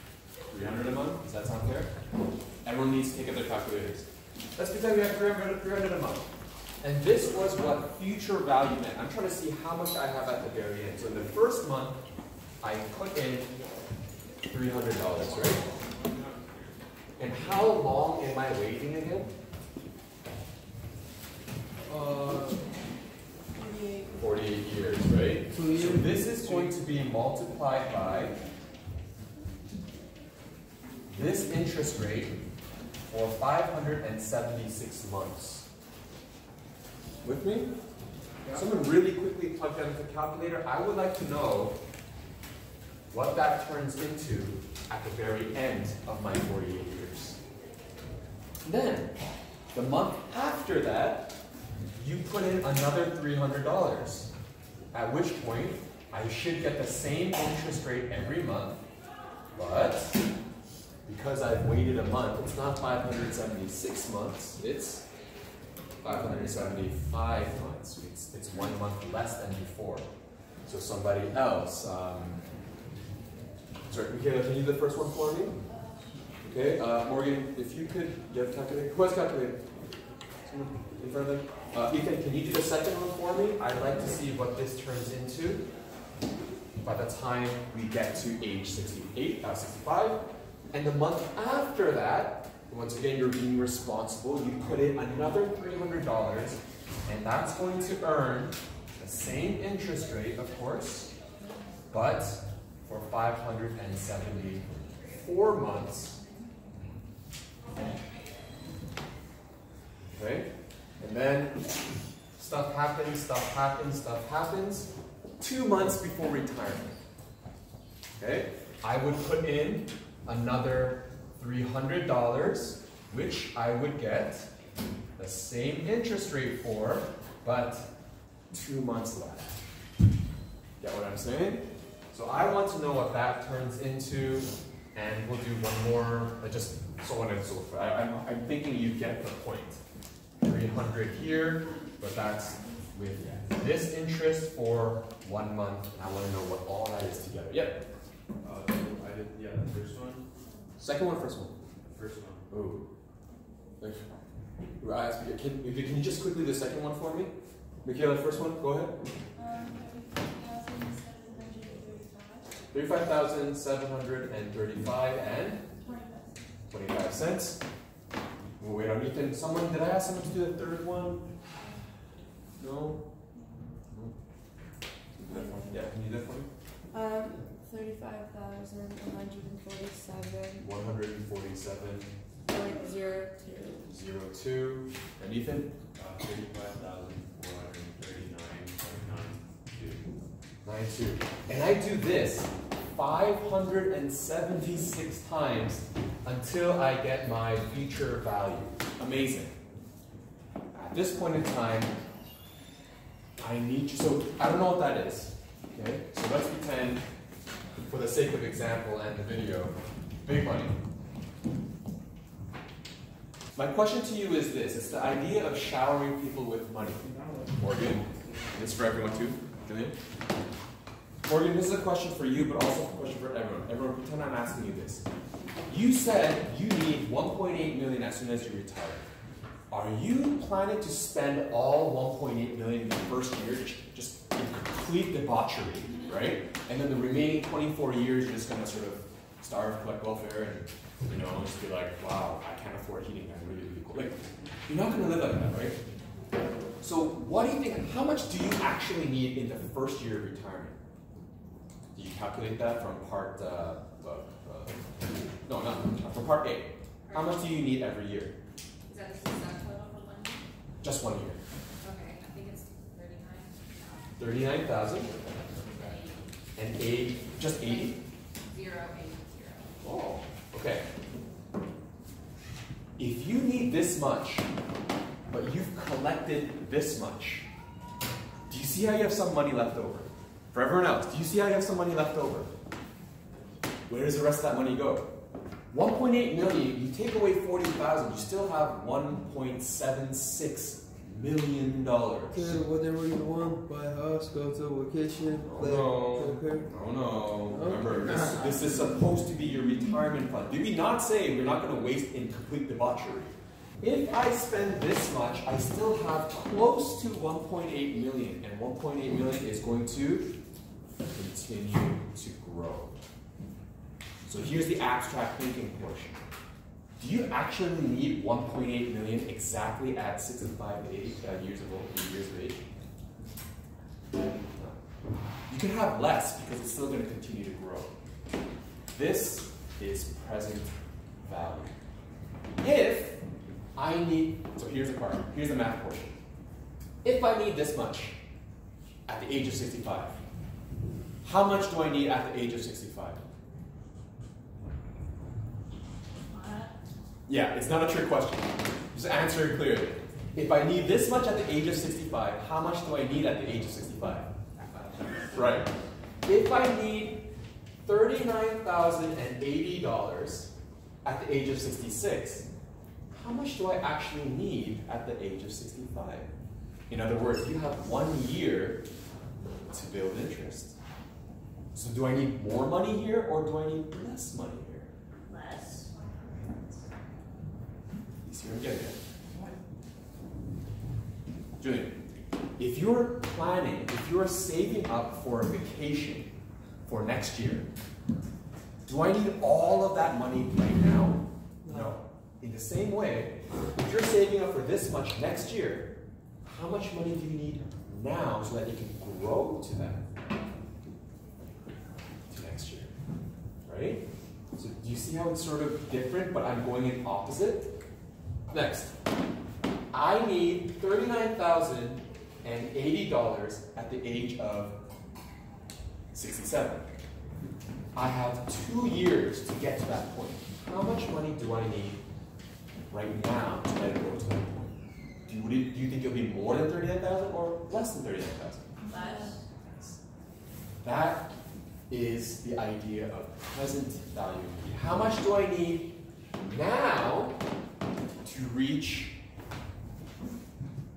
300 a month. Does that sound fair? Everyone needs to take out their calculators. Let's pretend we have 300, 300 a month. And this was what future value meant. I'm trying to see how much I have at the very end. So in the first month, I put in $300, right? And how long am I waiting again? Uh, 48 years, right? So this is going to be multiplied by this interest rate for 576 months. With me? Someone really quickly plug that into the calculator. I would like to know what that turns into at the very end of my 48 years. Then, the month after that, you put in another $300. At which point, I should get the same interest rate every month, but because I've waited a month, it's not 576 months, it's 575 months. It's, it's one month less than before. So somebody else, um, sorry, Michaela, can you do the first one for me? Okay, uh, Morgan, if you could, you have a calculator? Who has a calculator? Someone in front of them? Uh, Ethan, can you do the second one for me? I'd like to see what this turns into by the time we get to age 68, uh, 65. And the month after that, once again, you're being responsible. You put in another $300, and that's going to earn the same interest rate, of course, but for 574 months. Okay? And then stuff happens, stuff happens, stuff happens. Two months before retirement. Okay? I would put in another $300, which I would get the same interest rate for, but two months left. Get what I'm saying? So I want to know what that turns into, and we'll do one more, just so on and so forth. I, I'm, I'm thinking you get the point. 300 here, but that's with this interest for one month. I want to know what all that is together. Yep. Uh, so I did, yeah, the first one, Second one, first one. the first one. Ooh. If- Ooh, I you- Can, you- can you just quickly do the second one for me? Michaela, first one, go ahead. Thirty-five thousand seven hundred and thirty-five and twenty-five cents. We'll wait on Ethan. Someone, did I ask someone to do the third one? No? No? Do that one. Yeah, can you do that for me? Um, thirty-five thousand one hundred and forty-seven One hundred and forty-seven, point zero two. zero two. And Ethan? Uh, thirty-five thousand four hundred and thirty-nine point nine two. Nine two. And I do this 576 times until I get my future value. Amazing. At this point in time, I need you, so I don't know what that is. Okay? So let's pretend, for the sake of example and the video, big money. My question to you is this it's the idea of showering people with money. Morgan, this is for everyone too. Julian? Morgan, this is a question for you, but also a question for everyone. Everyone, pretend I'm asking you this. You said you need 1.8 million as soon as you retire. Are you planning to spend all 1.8 million in the first year, just, in complete debauchery, right? And then the remaining 24 years, you're just gonna sort of starve, collect welfare, and you know, just be like, wow, I can't afford heating. I'm really, really cool. Like, you're not gonna live like that, right? So, what do you think? How much do you actually need in the first year of retirement? Do you calculate that from part, uh, uh, no, not from part A? How much do you need every year? Is that the sum total for one year? Just one year. Okay, I think it's thirty-nine. Thirty-nine thousand and eight, just eighty? Zero, eight, zero. Oh, okay. If you need this much, but you've collected this much, do you see how you have some money left over? For everyone else, do you see how you have some money left over? Where does the rest of that money go? 1.8 million, you take away 40,000, you still have 1.76 million dollars. Kid, whatever you want, buy a house, go to vacation, Oh, no. poker. No, no. Okay. Remember, this, this is supposed to be your retirement fund. Did we not say we're not going to waste in complete debauchery? If I spend this much, I still have close to 1.8 million, and 1.8 million is going to continue to grow. So here's the abstract thinking portion. Do you actually need 1.8 million exactly at 65 to 80 uh, years of old, years of age? You can have less because it's still going to continue to grow. This is present value. If I need, so here's the part, here's the math portion. If I need this much at the age of 65, how much do I need at the age of 65? Yeah, it's not a trick question. Just answer it clearly. If I need this much at the age of 65, how much do I need at the age of 65? Right. If I need $39,080 at the age of 66, how much do I actually need at the age of 65? In other words, you have one year to build interest. So do I need more money here or do I need less money here? Less. You see what I'm getting at? Julian, if you're planning, if you're saving up for a vacation for next year, do I need all of that money right now? No. In the same way, if you're saving up for this much next year, how much money do you need now so that you can grow to that? To next year. Right? So do you see how it's sort of different, but I'm going in opposite? Next. I need $39,080 at the age of 67. I have two years to get to that point. How much money do I need right now to let it go to that point? Do you, do you think it'll be more than 39,000 or less than 39,000? Less. That is the idea of present value. How much do I need now to reach